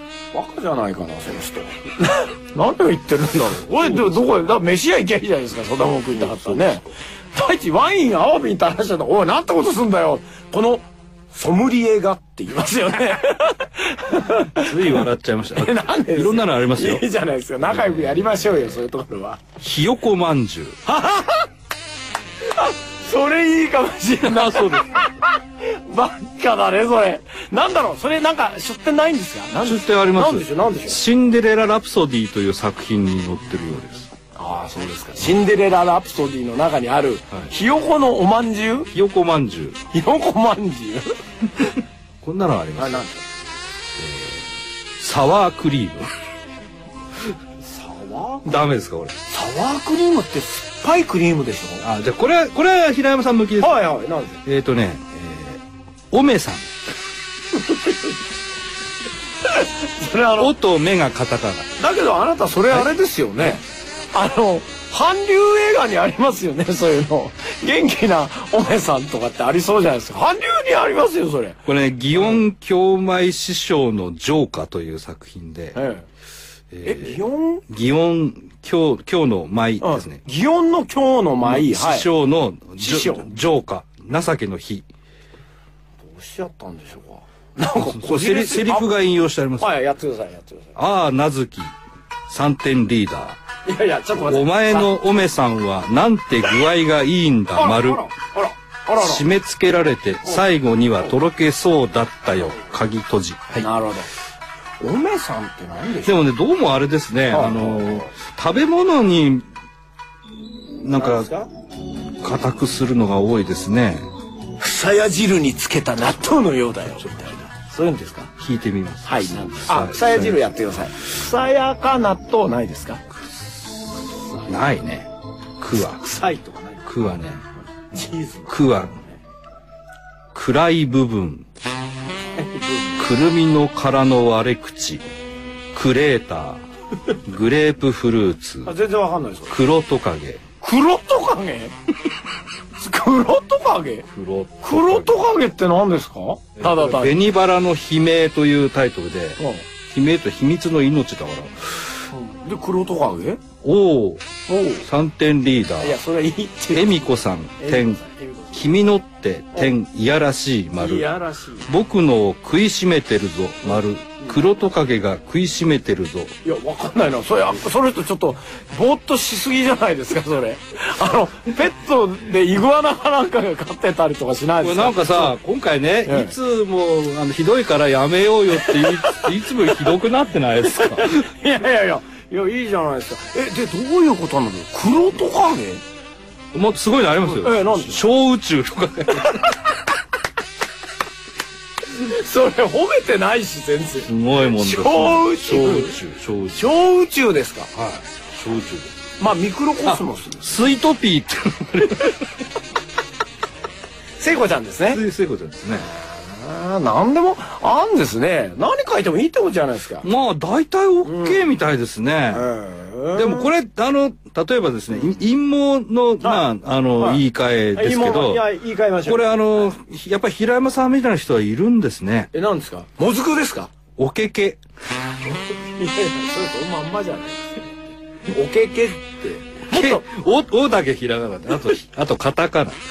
バカじゃないかなその人 何を言ってるんだろう俺でもどこへだから飯屋行きゃいいじゃないですかそんなもん食いたかったらね第一ワインアワビに垂らしたのおいなんてことすんだよこのソムリエがって言いますよね つい笑っちゃいまし えなんたでですかいろんなのありますよいいじゃないですか仲良くやりましょうよそういうところはひよこまんじゅうそれいいかもしれない。 そう です。ばっかだね、それ。なんだろう、それなんか出典ないんですか。なん出典ありますなんでしょう、なんでしょシンデレラ・ラプソディという作品に載ってるようですう。ああ、そうですか。シンデレララプソディの中にある、ひよこのおまんじゅう。ひよこまんじゅうひよこまんじゅう。こんなのありまあ、すなんサワークリーサワー。ム ダメですかこれサワークリームって酸っぱいクリームでしあーじゃあこれはこれは平山さん向きでょ。すはいはい、なんで。えっ、ー、とね、えー、おめさんそれあの、おとめがカタカナだけどあなたそれあれですよね。あの、韓流映画にありますよね、そういうの。元気なおめさんとかってありそうじゃないですか。韓流にありますよ、それ。これね、祇園京舞師匠の浄化という作品で、ええ、え、祇園祇園京、京の舞ですね。祇園の今日の舞、はい。師匠のじょ師匠浄化、情けの日。どうしちゃったんでしょうか。なんかこれセリセリフが引用してあります。ああはい、やってください、やってくだあ、なずき、三点リーダさい。いやいや、ちょっと待ー。って。お前のおめさんはなんて具合がいいんだ、丸あ。ら、あら、あら、あ締め付けられて最後にはとろけそうだったよ、鍵閉じ。はいら。なるほど。おめさんって何でしでょうもね、どうもあれですね、はいあの、食べ物に、ななんんかです、か固くするのが多いですね。さや汁につけた納豆のようだよ、みたいな。そういうんですか聞いてみます。はい、なんですあ、さや汁やってください。さやか納豆ないですかないね。くわ。臭いとかないくわね。チーズ。くわ。暗い部分くるみの殻の割れ口クレーターグレープフルーツあ全然わかんないですよ黒トカゲ黒トカゲ黒トカゲ黒トカゲ黒トカゲって何ですかただ単に紅バラの悲鳴というタイトルでう悲鳴と秘密の命だからんで黒トカゲおおおう3点リーダいやーそれいいって恵美子さん点君のって点いやらしい丸いやらしい僕のを食いしめてるぞ丸黒トカゲが食いしめてるぞいやわかんないなそれあその人ちょっとぼーっとしすぎじゃないですかそれあのペットでイグアナかなんかが飼ってたりとかしないでこれすかなんかさ今回えね、えいつもあのひどいからやめようよってい いつもひどくなってないですかいやいやいやいやいいじゃないですかえでどういうことなの黒トカゲもうすごいのありますよ、ええなんで小宇宙 とかねそれ褒めてないし全然すごいもんです小宇宙小宇宙小宇宙小宇宙ですかはい小宇宙ですまあミクロコスモススイートピーって聖子ちゃんですねそういうことですねあー何でもあんですね何書いてもいいってことじゃないですかまあ大体 OK みたいですね、でもこれあの例えばですねい陰謀の、まああの、はい言い換えですけどいや言い換えましょうこれあのやっぱり平山さんみたいな人はいるんですねえ何ですかもずくですかおけけいやいやそれそのまんまじゃないですかおけけってもっとけおおだけひらがなで あとひあとカタカナ